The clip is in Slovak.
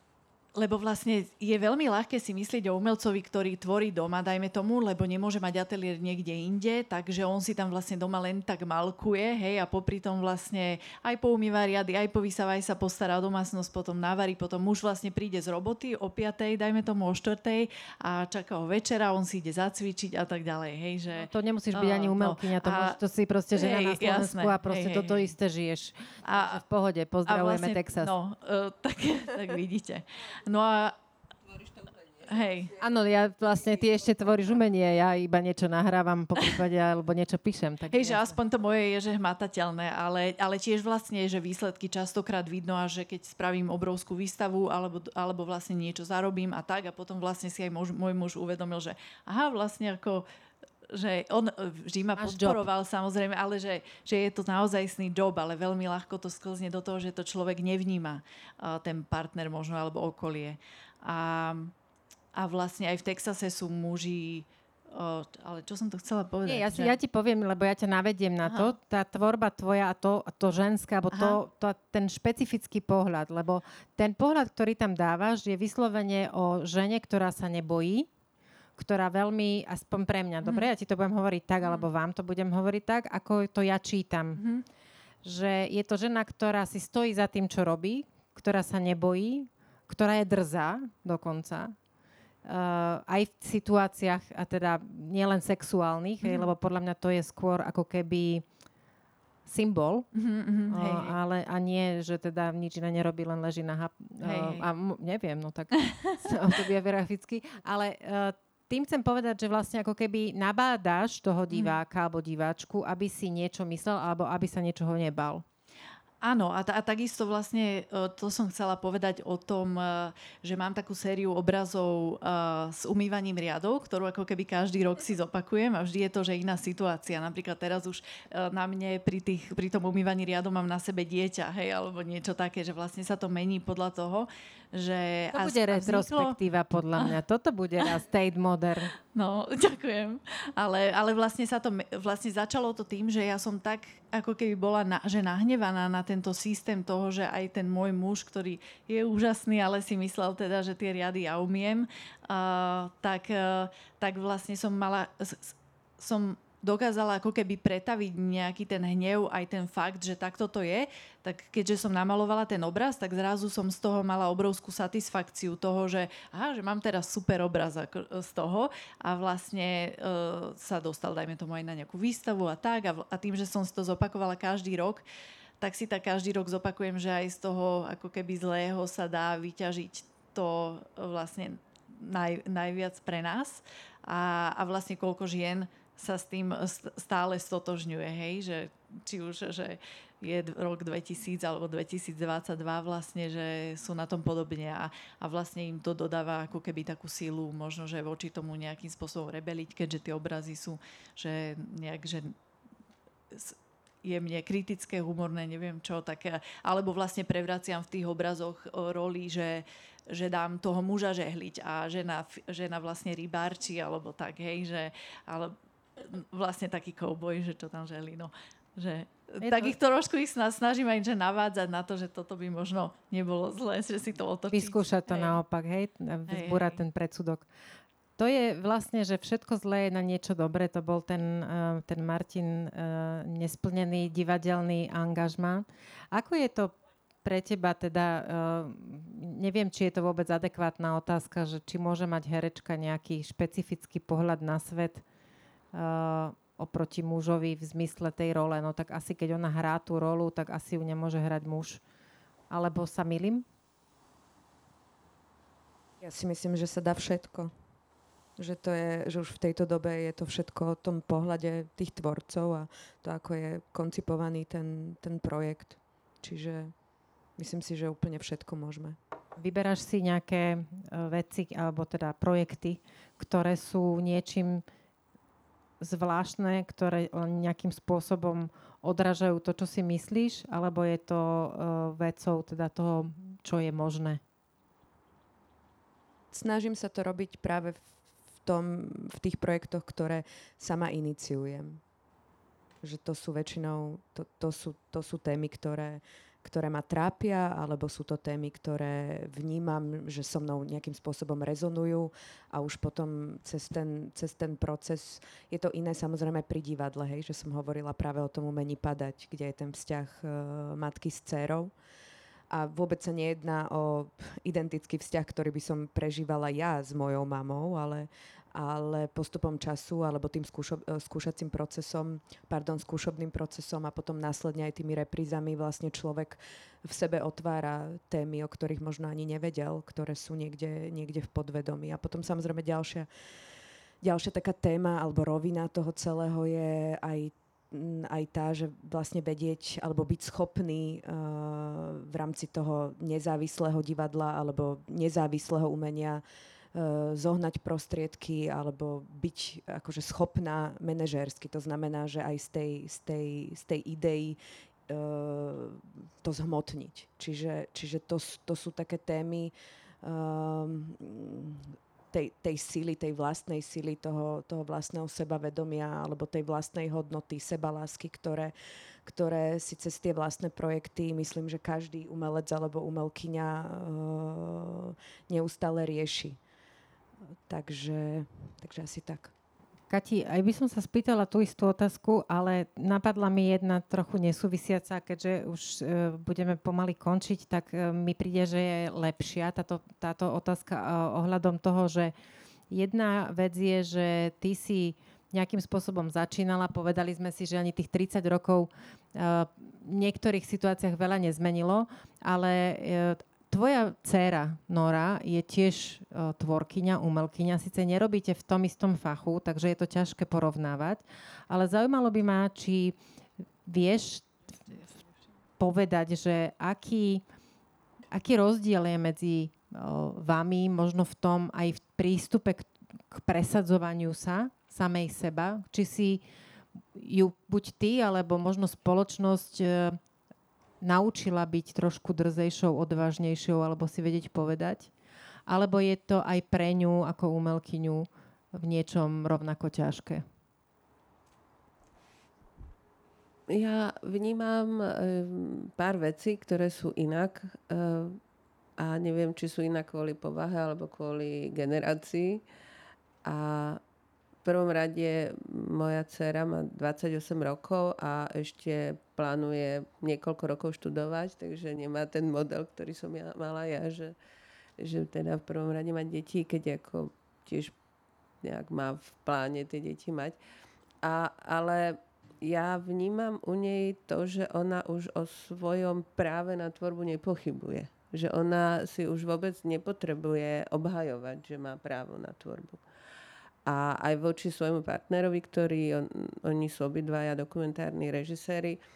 lebo vlastne je veľmi ľahké si myslieť o umelcovi, ktorý tvorí doma, dajme tomu, lebo nemôže mať ateliér niekde inde, takže on si tam vlastne doma len tak malkuje, hej, a popri tom vlastne aj poumýva riady, aj povysáva, aj sa postará o domácnosť, potom navarí, potom muž vlastne príde z roboty o 5, dajme tomu o 4 a čaká ho večera, on si ide zacvičiť a tak ďalej, hej, že... No, to nemusíš byť ani umelkyňa, to, a, to si proste žena hej, na Slovensku jasné, a proste hej, toto hej. isté žiješ. A, v pohode, pozdravujeme vlastne, Texas. No, uh, tak, tak vidíte. No a Hej. Áno, ja vlastne ty ešte tvoríš umenie, ja iba niečo nahrávam po prípade alebo niečo píšem. Tak Hej, že aspoň to moje je, že hmatateľné, ale, ale tiež vlastne, že výsledky častokrát vidno a že keď spravím obrovskú výstavu alebo, alebo vlastne niečo zarobím a tak a potom vlastne si aj môj, môj muž uvedomil, že aha, vlastne ako že on vždy ma Máš podporoval job. samozrejme, ale že, že je to naozajstný job, ale veľmi ľahko to sklzne do toho, že to človek nevníma, uh, ten partner možno alebo okolie. A, a vlastne aj v Texase sú muži O, ale čo som to chcela povedať? Nie, ja, si, že... ja ti poviem, lebo ja ťa navediem na Aha. to, tá tvorba tvoja a to, to ženské, alebo to, to, ten špecifický pohľad, lebo ten pohľad, ktorý tam dávaš, je vyslovene o žene, ktorá sa nebojí, ktorá veľmi, aspoň pre mňa, mm. dobre, ja ti to budem hovoriť tak, mm. alebo vám to budem hovoriť tak, ako to ja čítam. Mm. Že je to žena, ktorá si stojí za tým, čo robí, ktorá sa nebojí, ktorá je drzá dokonca, uh, aj v situáciách, a teda nielen sexuálnych, mm. hej, mhm. lebo podľa mňa to je skôr ako keby symbol, mm-hmm, hej, hej. ale a nie, že teda nič iné nerobí, len leží na hap, hej, uh, hej. a m- neviem, no tak autobiograficky, ale uh, tým chcem povedať, že vlastne ako keby nabádaš toho mhm. diváka mm. alebo diváčku, aby si niečo myslel alebo aby sa niečoho nebal. Áno, a, t- a takisto vlastne e, to som chcela povedať o tom, e, že mám takú sériu obrazov uh, s umývaním riadov, ktorú ako keby každý rok si zopakujem a vždy je to, že iná situácia. Napríklad teraz už na mne pri, tých, pri tom umývaní riadov mám na sebe dieťa, hej, alebo niečo také, že vlastne sa to mení podľa toho, že... To bude retrospektíva vzniklo... podľa mňa. Toto bude raz state modern. No, ďakujem. Ale, ale vlastne sa to, vlastne začalo to tým, že ja som tak ako keby bola na, že nahnevaná na tento systém toho, že aj ten môj muž, ktorý je úžasný, ale si myslel teda, že tie riady ja umiem, uh, tak, uh, tak vlastne som mala som dokázala ako keby pretaviť nejaký ten hnev, aj ten fakt, že takto to je, tak keďže som namalovala ten obraz, tak zrazu som z toho mala obrovskú satisfakciu toho, že, aha, že mám teraz super obraz z toho. A vlastne e, sa dostal, dajme tomu aj na nejakú výstavu a tak. A, a tým, že som si to zopakovala každý rok, tak si tak každý rok zopakujem, že aj z toho ako keby zlého sa dá vyťažiť to vlastne naj, najviac pre nás. A, a vlastne koľko žien sa s tým stále stotožňuje, hej, že či už, že je rok 2000 alebo 2022 vlastne, že sú na tom podobne a, a vlastne im to dodáva ako keby takú sílu, možno, že voči tomu nejakým spôsobom rebeliť, keďže tie obrazy sú, že nejak, že jemne kritické, humorné, neviem čo, také, alebo vlastne prevraciam v tých obrazoch roli, že, že dám toho muža žehliť a žena, žena vlastne rybárči, alebo tak, hej, že, ale vlastne taký kouboj, že čo tam želi, no. Že takých to... trošku ich snažím aj že navádzať na to, že toto by možno nebolo zlé, že si to otočiť. Vyskúšať to hej. naopak, hej, vzbúrať ten predsudok. To je vlastne, že všetko zlé je na niečo dobré. To bol ten, uh, ten Martin uh, nesplnený divadelný angažma. Ako je to pre teba teda, uh, neviem, či je to vôbec adekvátna otázka, že či môže mať herečka nejaký špecifický pohľad na svet, oproti mužovi v zmysle tej role. No tak asi keď ona hrá tú rolu, tak asi ju nemôže hrať muž. Alebo sa milím? Ja si myslím, že sa dá všetko. Že, to je, že už v tejto dobe je to všetko o tom pohľade tých tvorcov a to, ako je koncipovaný ten, ten projekt. Čiže myslím si, že úplne všetko môžeme. Vyberáš si nejaké uh, veci alebo teda projekty, ktoré sú niečím zvláštne, ktoré nejakým spôsobom odražajú to, čo si myslíš, alebo je to uh, vecou teda toho, čo je možné? Snažím sa to robiť práve v, tom, v tých projektoch, ktoré sama iniciujem. Že to sú väčšinou, to, to, sú, to sú témy, ktoré ktoré ma trápia, alebo sú to témy, ktoré vnímam, že so mnou nejakým spôsobom rezonujú a už potom cez ten, cez ten proces, je to iné samozrejme pri divadle, hej, že som hovorila práve o tom umení padať, kde je ten vzťah uh, matky s dcerou. A vôbec sa nejedná o identický vzťah, ktorý by som prežívala ja s mojou mamou, ale, ale postupom času alebo tým skúšo, e, skúšacím procesom, pardon, skúšobným procesom a potom následne aj tými reprízami vlastne človek v sebe otvára témy, o ktorých možno ani nevedel, ktoré sú niekde, niekde v podvedomí. A potom samozrejme ďalšia, ďalšia taká téma alebo rovina toho celého je aj aj tá, že vlastne vedieť alebo byť schopný uh, v rámci toho nezávislého divadla alebo nezávislého umenia Eh, zohnať prostriedky alebo byť akože schopná manažérsky. To znamená, že aj z tej, z tej, z tej idei uh, to zhmotniť. Čiže, čiže to, to sú také témy, um, tej, tej sily, tej vlastnej sily, toho, toho vlastného sebavedomia alebo tej vlastnej hodnoty, sebalásky, ktoré, ktoré si cez tie vlastné projekty, myslím, že každý umelec alebo umelkyňa uh, neustále rieši. Takže, takže asi tak. Kati, aj by som sa spýtala tú istú otázku, ale napadla mi jedna trochu nesúvisiaca, keďže už e, budeme pomaly končiť, tak e, mi príde, že je lepšia táto, táto otázka e, ohľadom toho, že jedna vec je, že ty si nejakým spôsobom začínala, povedali sme si, že ani tých 30 rokov e, v niektorých situáciách veľa nezmenilo, ale e, Tvoja dcéra Nora je tiež uh, tvorkyňa, umelkyňa. Sice nerobíte v tom istom fachu, takže je to ťažké porovnávať, ale zaujímalo by ma, či vieš povedať, že aký, aký rozdiel je medzi uh, vami, možno v tom aj v prístupe k, k presadzovaniu sa, samej seba, či si ju buď ty, alebo možno spoločnosť uh, naučila byť trošku drzejšou, odvážnejšou alebo si vedieť povedať? Alebo je to aj pre ňu ako umelkyňu v niečom rovnako ťažké? Ja vnímam e, pár vecí, ktoré sú inak e, a neviem, či sú inak kvôli povahe alebo kvôli generácii. A prvom rade moja dcera má 28 rokov a ešte plánuje niekoľko rokov študovať, takže nemá ten model, ktorý som ja, mala ja, že, že teda v prvom rade mať deti, keď ako tiež nejak má v pláne tie deti mať. A, ale ja vnímam u nej to, že ona už o svojom práve na tvorbu nepochybuje. Že ona si už vôbec nepotrebuje obhajovať, že má právo na tvorbu a aj voči svojmu partnerovi, ktorý, on, oni sú obidvaja dokumentárni režiséri,